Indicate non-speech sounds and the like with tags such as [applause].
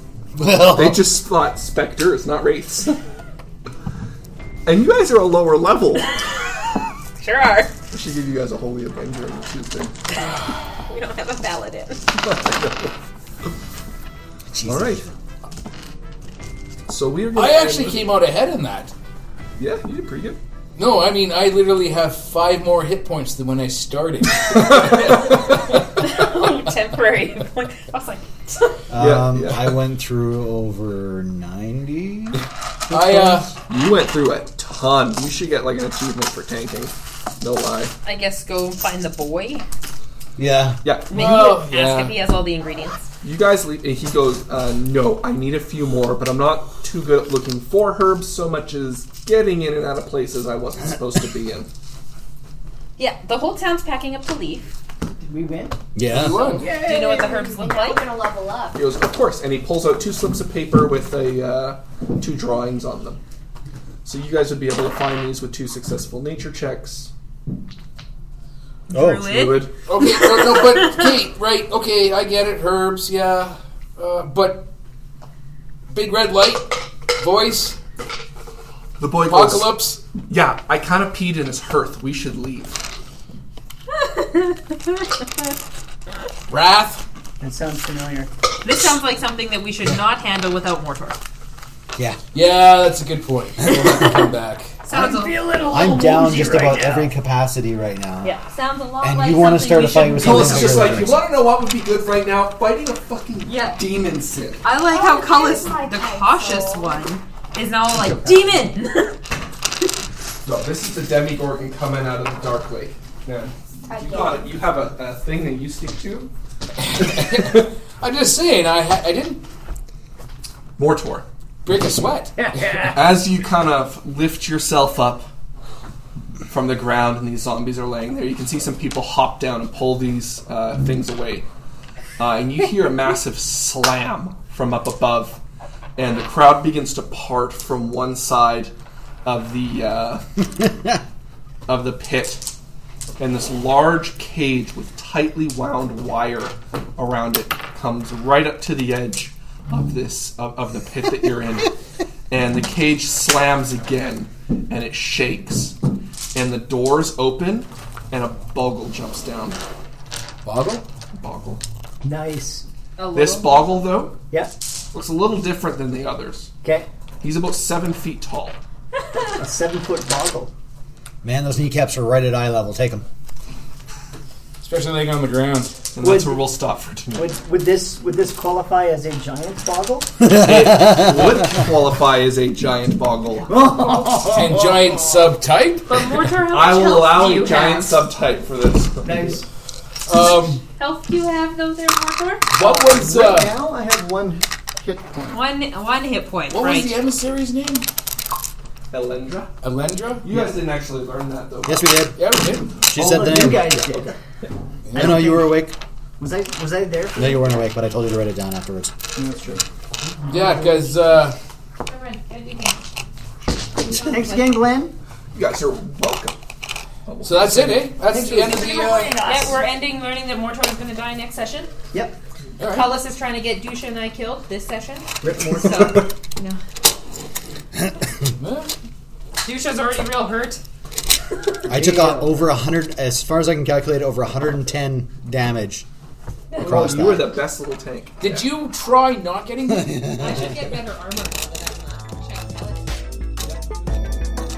well, They just fought specters, not wraiths. [laughs] and you guys are a [laughs] lower level. I Sure are. should give you guys a Holy Avenger on Tuesday. We don't have a paladin. [laughs] All right. So we are going I actually came out ahead in that. Yeah, you did pretty good. No, I mean, I literally have five more hit points than when I started. [laughs] Temporary. point. I was like, yeah, um, yeah. I went through over [laughs] 90. I, uh, You went through a ton. You should get like an achievement for tanking. No lie. I guess go find the boy. Yeah. Yeah. Maybe Oh, Well, ask yeah. if he has all the ingredients. You guys leave, and he goes, uh, No, I need a few more, but I'm not too good at looking for herbs so much as getting in and out of places I wasn't supposed to be in. Yeah, the whole town's packing up to leave. Did we win? Yeah. won. Do you know what the herbs look like? We're gonna level up. He goes, Of course. And he pulls out two slips of paper with a uh, two drawings on them. So you guys would be able to find these with two successful nature checks. Oh, You would. [laughs] Okay, no, no, but Kate, right? Okay, I get it. Herbs, yeah, uh, but big red light, voice, The boy goes, apocalypse. Yeah, I kind of peed in his hearth. We should leave. Wrath. That sounds familiar. [laughs] This sounds like something that we should not handle without Mortor. yeah. Yeah, that's a good point. We'll have to Come back. Sounds a, I'm down just about every capacity right now. yeah. Sounds a lot And like you want to something start we a fight should- with Cullis something is just bigger like, than you want to know what would be good right now? Fighting a fucking Yeah. demon sin. I like how Oh, Cullis, here's my the pencil. cautious one, is now like, Demon! No, this is the Demigorgon coming out of the Dark Lake. Yeah. I You get got it. You have a, a thing that you stick to? I'm just saying, I ha- I didn't Mortor. break a sweat. As you kind of lift yourself up from the ground and these zombies are laying there, you can see some people hop down and pull these uh, things away. Uh, and you hear a massive slam from up above, and the crowd begins to part from one side of the uh, of the pit, and this large cage with tightly wound wire around it comes right up to the edge of this of, of the pit that you're in, and the cage slams again, and it shakes, and the doors open, and a boggle jumps down. Boggle. Boggle. Nice. This boggle though Yep. looks a little different than the others. Okay. He's about seven feet tall. A seven foot boggle. that. Man, those kneecaps are right at eye level. Take them. Especially laying on the ground. And that's Would- where we'll stop for tonight. Would, would this would this qualify as a giant boggle? It [laughs] would qualify as a giant boggle. And giant subtype. [laughs] But Mortar, how much I will health allow do you a have? giant subtype for this. Nice. Um, Health do you have though there, Mortar? what was Right uh, now I have one hit point. One one hit point, what right? was the emissary's name? Elendra? Elendra. You guys didn't actually learn that though. Yes, we did. Yeah, we did. Oh She said the you name. guys did. I know you were awake. Was I was I there? No, you weren't awake, but I told you to write it down afterwards. No, that's true. Yeah, because uh, Thanks again, Glenn. You guys are welcome. So that's it, eh? That's the end of the. Uh, Yeah, we're ending learning that Morton's going to die next session. Yep. Cullis is trying to get Dusha and I killed this session. Rip more. So, no. well, Dusha's already real hurt. I took out over 100, as far as I can calculate, over 110 damage across You were that. the best little tank. [laughs] did you try not getting? I should get better armor.